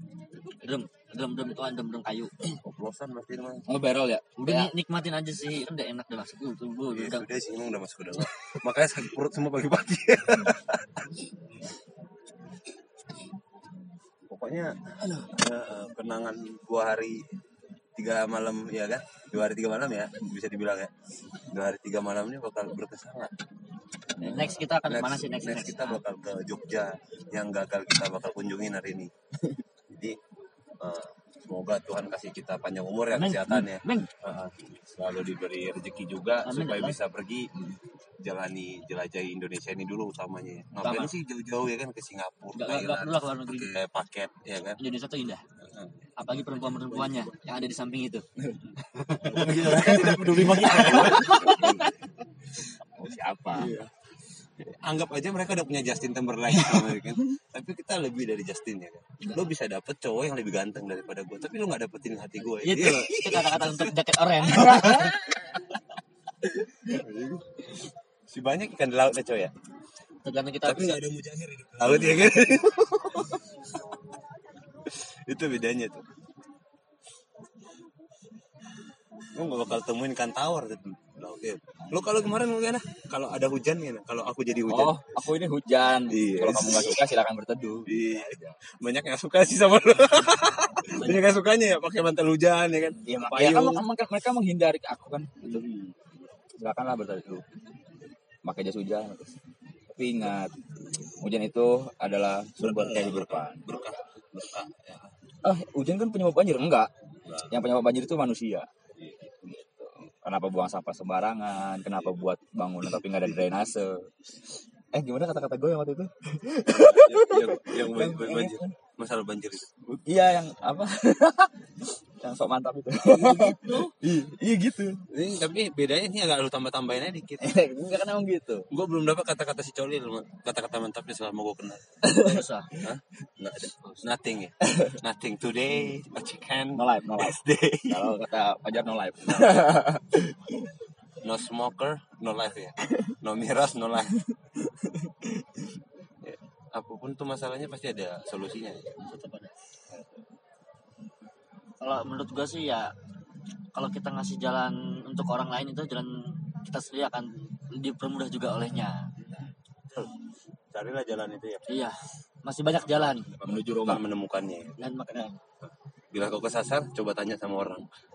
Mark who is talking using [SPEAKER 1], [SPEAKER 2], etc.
[SPEAKER 1] Drum. Drum drum itu kan drum drum kayu.
[SPEAKER 2] oplosan pasti itu mah
[SPEAKER 3] Oh barrel ya.
[SPEAKER 1] Udah ni- nikmatin aja sih, kan udah enak udah masuk tuh, tuh, tuh,
[SPEAKER 2] Ya,
[SPEAKER 1] udah.
[SPEAKER 2] sudah sih emang udah masuk udah makanya sakit perut semua pagi-pagi pokoknya eh, kenangan dua hari tiga malam ya kan? Dua hari tiga malam ya bisa dibilang ya. Dua hari tiga malam ini bakal berkesan lah
[SPEAKER 1] Next kita akan ke mana sih? Next,
[SPEAKER 2] next
[SPEAKER 1] next?
[SPEAKER 2] kita bakal ke Jogja yang gagal kita bakal kunjungin hari ini. Jadi eh, semoga Tuhan kasih kita panjang umur ya
[SPEAKER 1] Amin.
[SPEAKER 2] kesehatan ya
[SPEAKER 1] Amin.
[SPEAKER 2] Uh, selalu diberi rezeki juga
[SPEAKER 1] Amin,
[SPEAKER 2] supaya bisa pergi jalani jelajahi Indonesia ini dulu utamanya ya. Ngapain
[SPEAKER 1] Utama.
[SPEAKER 2] sih jauh-jauh ya kan ke Singapura,
[SPEAKER 1] Enggak enggak
[SPEAKER 2] Thailand,
[SPEAKER 1] perlu lah ke luar negeri.
[SPEAKER 2] pakai paket ya kan.
[SPEAKER 1] Indonesia tuh indah. Apalagi perempuan-perempuannya yang ada di samping itu.
[SPEAKER 2] Tidak peduli sama kita.
[SPEAKER 3] Oh, siapa?
[SPEAKER 2] Anggap aja mereka udah punya Justin Timberlake kan. Tapi kita lebih dari Justin ya kan. Lo bisa dapet cowok yang lebih ganteng daripada gue, tapi lo nggak dapetin hati gue.
[SPEAKER 1] Itu itu kata-kata untuk jaket oranye.
[SPEAKER 2] Si banyak ikan di laut ya cowok ya.
[SPEAKER 1] Tergantung kita
[SPEAKER 2] Tapi nggak ada mujahir di laut ya kan. Itu bedanya tuh. Lu gak bakal temuin ikan tawar tuh di laut ya. Lu kalau kemarin gimana? Kalau ada hujan gimana? Kalau aku jadi hujan.
[SPEAKER 3] Oh, aku ini hujan.
[SPEAKER 2] Iya.
[SPEAKER 3] Kalau kamu nggak suka silakan berteduh.
[SPEAKER 2] Iya. Banyak yang suka sih sama lu. Banyak yang sukanya ya pakai mantel hujan ya kan.
[SPEAKER 3] Iya, makanya kan mereka, mereka menghindari aku kan. Gitu. Silakanlah berteduh. Pakai jas hujan. Tapi ingat, hujan itu adalah sumber kehidupan.
[SPEAKER 2] Berkah. Berkah. Ya.
[SPEAKER 3] Ah, hujan kan penyebab banjir? Enggak. Yang penyebab banjir itu manusia. Kenapa buang sampah sembarangan? Kenapa buat bangunan tapi nggak ada drainase? Eh, gimana kata-kata gue yang waktu itu?
[SPEAKER 2] yang, yang, yang ban- ban- banjir. Masalah banjir itu.
[SPEAKER 3] Iya, yang apa? yang sok mantap itu. iya, iya gitu.
[SPEAKER 2] Ini, tapi bedanya ini agak lu tambah-tambahin aja dikit.
[SPEAKER 3] Enggak kan emang gitu.
[SPEAKER 2] Gue belum dapat kata-kata si Coli, kata-kata mantapnya selama gue kenal.
[SPEAKER 1] susah.
[SPEAKER 2] Hah? Ada. Nothing ya. Nothing today. A chicken.
[SPEAKER 3] No life, no life.
[SPEAKER 2] Day.
[SPEAKER 3] Kalau kata Fajar no life.
[SPEAKER 2] No smoker, no life ya. No miras, no life. Ya, Apa pun tuh masalahnya pasti ada solusinya.
[SPEAKER 1] Tetap ada. Kalau menurut gua sih ya kalau kita ngasih jalan untuk orang lain itu jalan kita sendiri akan dipermudah juga olehnya.
[SPEAKER 2] Carilah jalan itu ya.
[SPEAKER 1] Iya, masih banyak jalan
[SPEAKER 3] Menuju Roma.
[SPEAKER 2] menemukannya.
[SPEAKER 1] dan makanya
[SPEAKER 2] Bila kau kesasar, coba tanya sama orang.